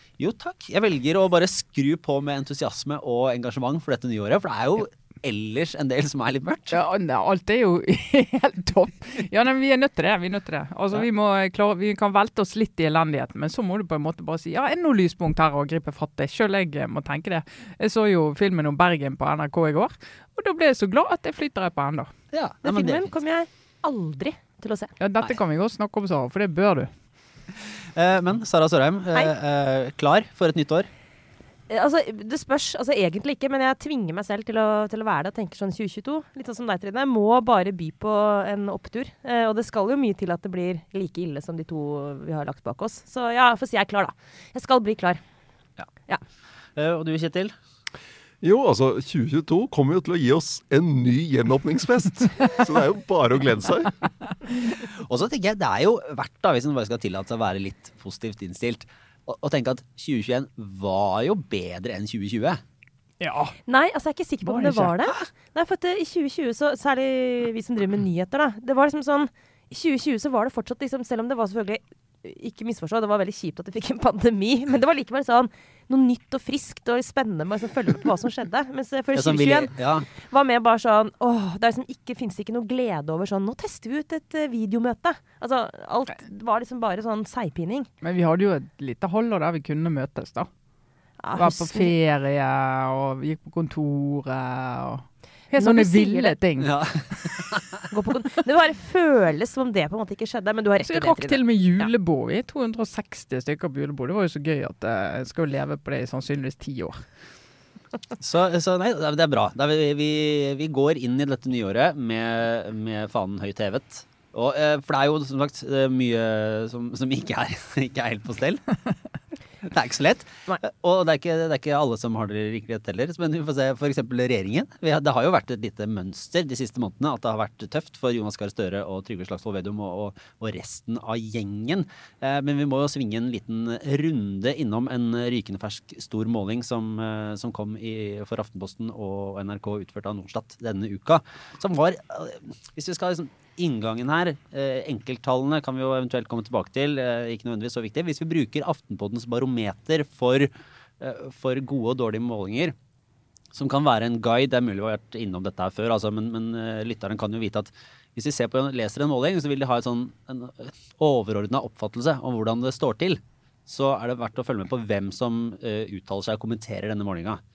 Jo, takk. Jeg velger å bare skru på med entusiasme og engasjement for dette nye året. For det er jo ellers en del som er litt mørkt. Ja, alt er jo helt topp. Ja, nei, vi er nødt til det. Vi er nødt til det. Altså, Ja. vi, må klare, vi kan velte oss litt i elendigheten, men så må du på en måte bare si ja, er det noe lyspunkt her å gripe fatt i? Selv jeg eh, må tenke det. Jeg så jo filmen om Bergen på NRK i går, og da ble jeg så glad at jeg flyter jeg på ennå. Ja, Den det er filmen kommer jeg aldri til å se. Ja, dette Nei. kan vi godt snakke om, Sara, for det bør du. Eh, Men Sara Sørheim, eh, eh, klar for et nytt år? Eh, Altså, det spørs altså egentlig ikke, men jeg tvinger meg selv til å, til å være det og tenker sånn 2022. Litt sånn som deg, Trine. Jeg må bare by på en opptur. Eh, og det skal jo mye til at det blir like ille som de to vi har lagt bak oss. Så ja, får si jeg er klar, da. Jeg skal bli klar. Eh, Og du, Kjetil? Jo, altså 2022 kommer jo til å gi oss en ny gjenåpningsfest. Så det er jo bare å glede seg. Og så tenker jeg det er jo verdt, da, hvis en bare skal tillate seg å være litt positivt innstilt, å, å tenke at 2021 var jo bedre enn 2020. Ja. Nei, altså jeg er ikke sikker på Var om det var det. Nei, for at eh, i 2020, så, særlig vi som driver med nyheter, da. Det var liksom sånn I 2020 så var det fortsatt liksom, selv om det var selvfølgelig ikke misforstå, det var veldig kjipt at vi fikk en pandemi, men det var likevel sånn noe nytt og friskt og spennende med å liksom, følge med på hva som skjedde. Mens før Ja, som vil- 2021 ja, var med bare sånn åh, det er liksom ikke, finnes ikke noe glede over sånn Nå tester vi ut et uh, videomøte. Altså, alt var liksom bare sånn seigpining. Men vi hadde jo et lite holder der vi kunne møtes, da. Ja, Var på ferie og gikk på kontoret og Helt sånne ville ting. ja. gå på Det bare føles som om det på en måte ikke skjedde, men du har rett Så i det. det. rakk til og med julebord. Er 260 stykker på julebord. Det var jo så gøy at eh, jeg skal jo leve på det i sannsynligvis ti år. Så, så nei, det er- bra. Det er, vi, vi, vi går inn i dette nyåret med, med fanen høyt hevet. Og, eh, for det er jo som sagt eh, mye som, som ikke, er, ikke er helt på stell. Det er ikke så lett. Nei. Og det er, ikke, det er ikke alle som har det like lett heller. Men vi får se f.eks. regjeringen. Har, det har jo vært et lite mønster de siste månedene at det har vært tøft for Jonas Gahr Støre og Trygve Slagsvold Vedum og, og, og resten av gjengen. Eh, men vi må jo svinge en liten runde innom en rykende fersk stor måling som, eh, som kom i, for Aftenposten og NRK utført av Norstat denne uka. Som var, eh, hvis vi skal liksom Inngangen her, eh, enkelttallene kan vi jo eventuelt komme tilbake til, eh, ikke nødvendigvis så viktig. Hvis vi bruker Aftenpoddens barometer for, eh, for gode og dårlige målinger, som kan være en guide, det er mulig vi har vært innom dette her før, altså, men, men eh, lytteren kan jo vite at hvis de på, leser en måling, så vil de ha sånn, en overordna oppfattelse om hvordan det står til. Så er det verdt å følge med på hvem som uh, uttaler seg og kommenterer denne målinga.